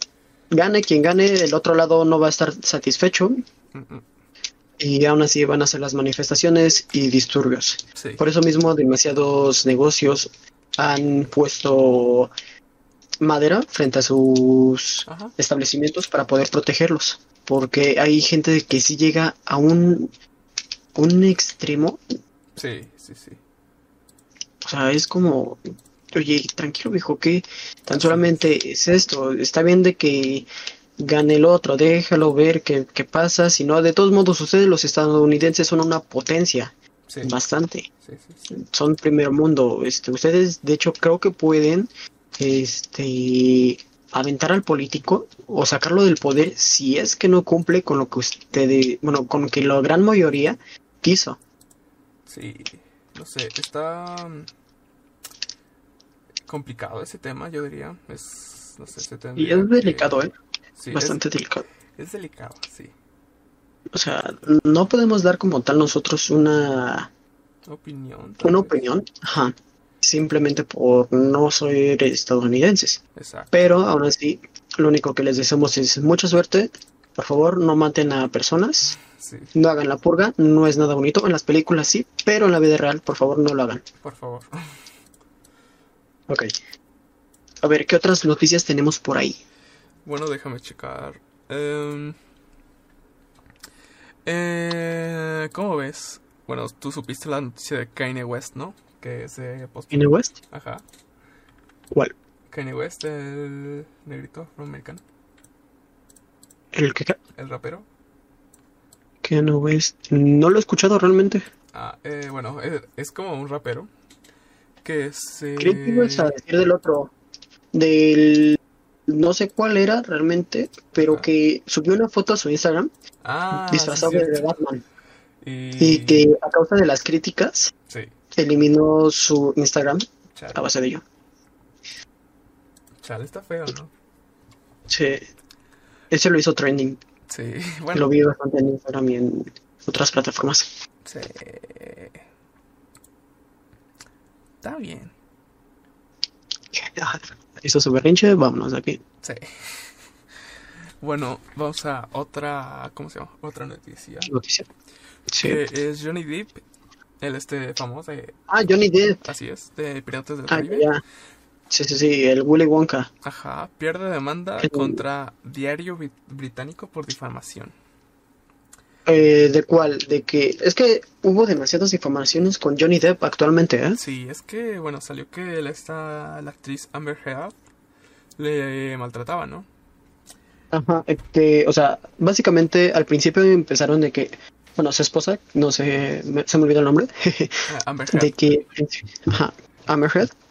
gane quien gane, el otro lado no va a estar satisfecho Mm, mm, y aún así van a hacer las manifestaciones y disturbios. Sí. Por eso mismo demasiados negocios han puesto madera frente a sus Ajá. establecimientos para poder protegerlos. Porque hay gente que sí llega a un, un extremo. Sí, sí, sí. O sea, es como, oye, tranquilo, viejo, que tan solamente es esto. Está bien de que gane el otro, déjalo ver qué, qué pasa. Si no, de todos modos, ustedes los estadounidenses son una potencia, Sí, bastante. sí, sí, sí. son primer mundo. Este, ustedes, de hecho, creo que pueden este, aventar al político o sacarlo del poder si es que no cumple con lo que ustedes, bueno, con lo que la gran mayoría quiso. Sí, no sé, está mm, complicado ese tema, yo diría. Es, no sé, se Y tendría es que- delicado, ¿eh? Sí, es- Bastante delicado. Es, delicado, sí. O sea, no podemos dar como tal nosotros una, Opinión. tal una vez. opinión, ajá, simplemente por no ser estadounidenses. Exacto. Pero aún así, lo único que les deseamos es mucha suerte. Por favor, no maten a personas. Sí, No hagan la purga, no es nada bonito. En las películas sí, pero en la vida real, por favor, no lo hagan. por favor. Ok. A ver, ¿qué otras noticias tenemos por ahí? Bueno, déjame checar. Em, eh, ¿cómo ves? Bueno, tú supiste la noticia de Kanye West, ¿no? Que se ¿En postuló. el West? Ajá. ¿Cuál? Kanye West, el negrito afroamericano, ¿El que el rapero. que no West? No lo he escuchado realmente. Ah, eh, bueno, eh, es como un rapero que se... Creí que ibas a decir del otro. Del. No sé cuál era realmente, pero Ajá. que subió una foto a su Instagram Ah, sí, disfrazado cierto. de Batman. Y... Y que a causa de las críticas Sí, eliminó su Instagram chale, a base de ello. chale, está feo, ¿no? Sí. Ese lo hizo trending. Sí, Lo bueno, vi bastante en Instagram y en otras plataformas. sí. Está bien, Hizo su berrinche, vámonos de aquí. sí. Bueno, vamos a otra, ¿cómo se llama? Otra noticia. Noticia. Sí. Que es Johnny Depp, el este famoso, de- Ah, Johnny Depp. así es, de Piratas del Ah, Caribe. ya. Sí, sí, sí, el Willy Wonka. Ajá, pierde demanda Que- contra Diario Bri- Británico por difamación. Eh, ¿de cuál? De que. Es que hubo demasiadas informaciones con Johnny Depp actualmente, ¿eh? Sí, es que, bueno, salió que la, esta, la actriz Amber Heard le maltrataba, ¿no? Ajá. eh, que, o sea, básicamente al principio empezaron de que. Bueno, su esposa, no sé, me- se me olvidó el nombre. Ah, Amber Heard, de que. Ajá. Amber Heard